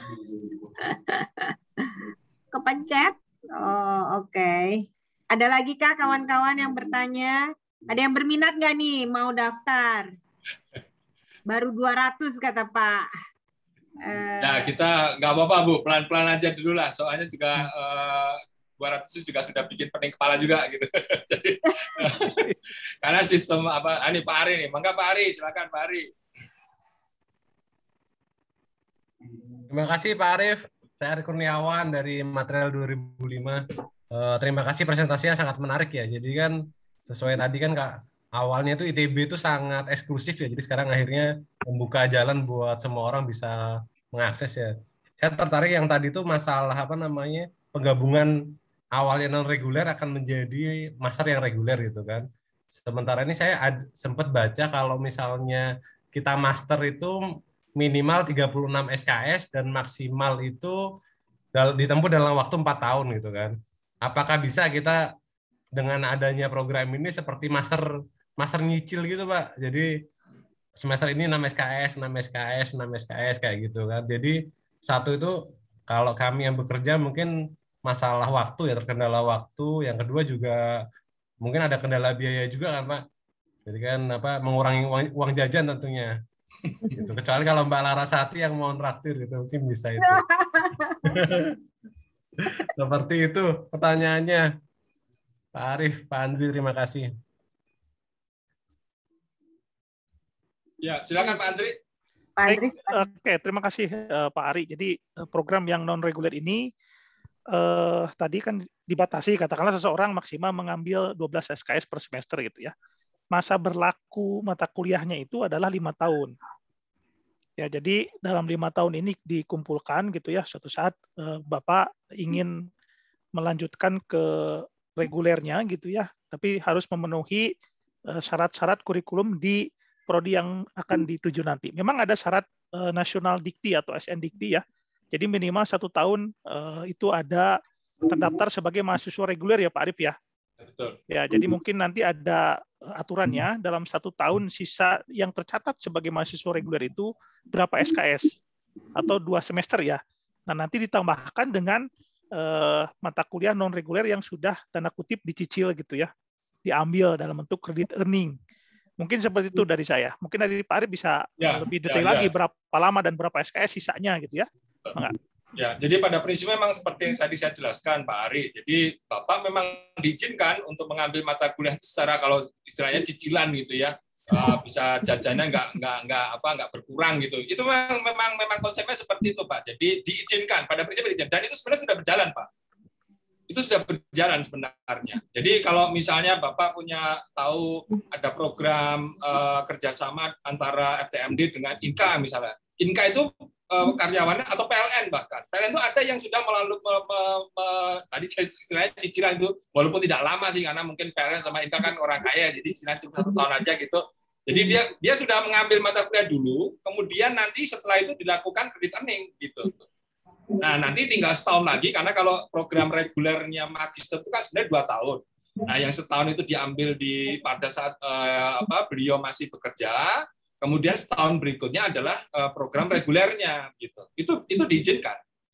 kepencet? Oh, oke. Okay. Ada lagi kah kawan-kawan yang bertanya? Ada yang berminat nggak nih mau daftar? Baru 200 kata Pak. Eh, nah, kita nggak apa-apa Bu, pelan-pelan aja dulu lah. Soalnya juga eh, uh, 200 juga sudah bikin pening kepala juga gitu. Jadi karena sistem apa? Ah, ini Pak Ari nih, mangga Pak Ari, silakan Pak Ari. Terima kasih Pak Arif, Saya Ari Kurniawan dari Material 2005. Uh, eh, terima kasih presentasinya sangat menarik ya. Jadi kan sesuai tadi kan Kak, awalnya itu ITB itu sangat eksklusif ya. Jadi sekarang akhirnya membuka jalan buat semua orang bisa mengakses ya. Saya tertarik yang tadi itu masalah apa namanya penggabungan awalnya non reguler akan menjadi master yang reguler gitu kan. Sementara ini saya sempat baca kalau misalnya kita master itu minimal 36 SKS dan maksimal itu ditempuh dalam waktu 4 tahun gitu kan. Apakah bisa kita dengan adanya program ini seperti master master nyicil gitu, Pak. Jadi semester ini 6 SKS, 6 SKS, 6 SKS kayak gitu kan. Jadi satu itu kalau kami yang bekerja mungkin masalah waktu ya terkendala waktu, yang kedua juga mungkin ada kendala biaya juga kan, Pak. Jadi kan apa mengurangi uang, uang jajan tentunya gitu. Kecuali kalau Mbak Larasati yang mau traktir gitu mungkin bisa itu. Seperti itu pertanyaannya. Pak Arif, Pak Andri, terima kasih. Ya, silakan Pak Andri. Pak Andri. Oke, terima kasih eh, Pak Ari. Jadi eh, program yang non reguler ini eh, tadi kan dibatasi katakanlah seseorang maksimal mengambil 12 SKS per semester gitu ya masa berlaku mata kuliahnya itu adalah lima tahun. Ya, jadi dalam lima tahun ini dikumpulkan gitu ya, suatu saat eh, Bapak ingin melanjutkan ke regulernya gitu ya, tapi harus memenuhi eh, syarat-syarat kurikulum di prodi yang akan dituju nanti. Memang ada syarat eh, nasional dikti atau SN dikti ya, jadi minimal satu tahun itu ada terdaftar sebagai mahasiswa reguler ya Pak Arif ya. Betul. Ya, jadi mungkin nanti ada aturannya dalam satu tahun sisa yang tercatat sebagai mahasiswa reguler itu berapa SKS atau dua semester ya. Nah nanti ditambahkan dengan uh, mata kuliah non reguler yang sudah tanda kutip dicicil gitu ya, diambil dalam bentuk kredit earning. Mungkin seperti itu dari saya. Mungkin dari Pak Arif bisa ya, lebih detail ya, lagi ya. berapa lama dan berapa SKS sisanya gitu ya. Enggak. Ya, jadi pada prinsipnya memang seperti yang tadi saya jelaskan Pak Ari. Jadi Bapak memang diizinkan untuk mengambil mata kuliah secara kalau istilahnya cicilan gitu ya. Uh, bisa jajannya nggak nggak nggak apa nggak berkurang gitu. Itu memang memang memang konsepnya seperti itu Pak. Jadi diizinkan pada prinsipnya diizinkan dan itu sebenarnya sudah berjalan Pak. Itu sudah berjalan sebenarnya. Jadi kalau misalnya Bapak punya tahu ada program uh, kerjasama antara FTMD dengan INKA misalnya. INKA itu uh, karyawannya atau PLN bahkan. PLN itu ada yang sudah melalui me, me, me, tadi istilahnya cicilan itu walaupun tidak lama sih karena mungkin PLN sama Inka kan orang kaya jadi cicilan cuma satu tahun aja gitu. Jadi dia dia sudah mengambil mata kuliah dulu, kemudian nanti setelah itu dilakukan kredit earning gitu. Nah nanti tinggal setahun lagi karena kalau program regulernya magister itu kan sebenarnya dua tahun. Nah yang setahun itu diambil di pada saat uh, apa beliau masih bekerja, Kemudian setahun berikutnya adalah eh, program regulernya gitu. Itu itu diizinkan.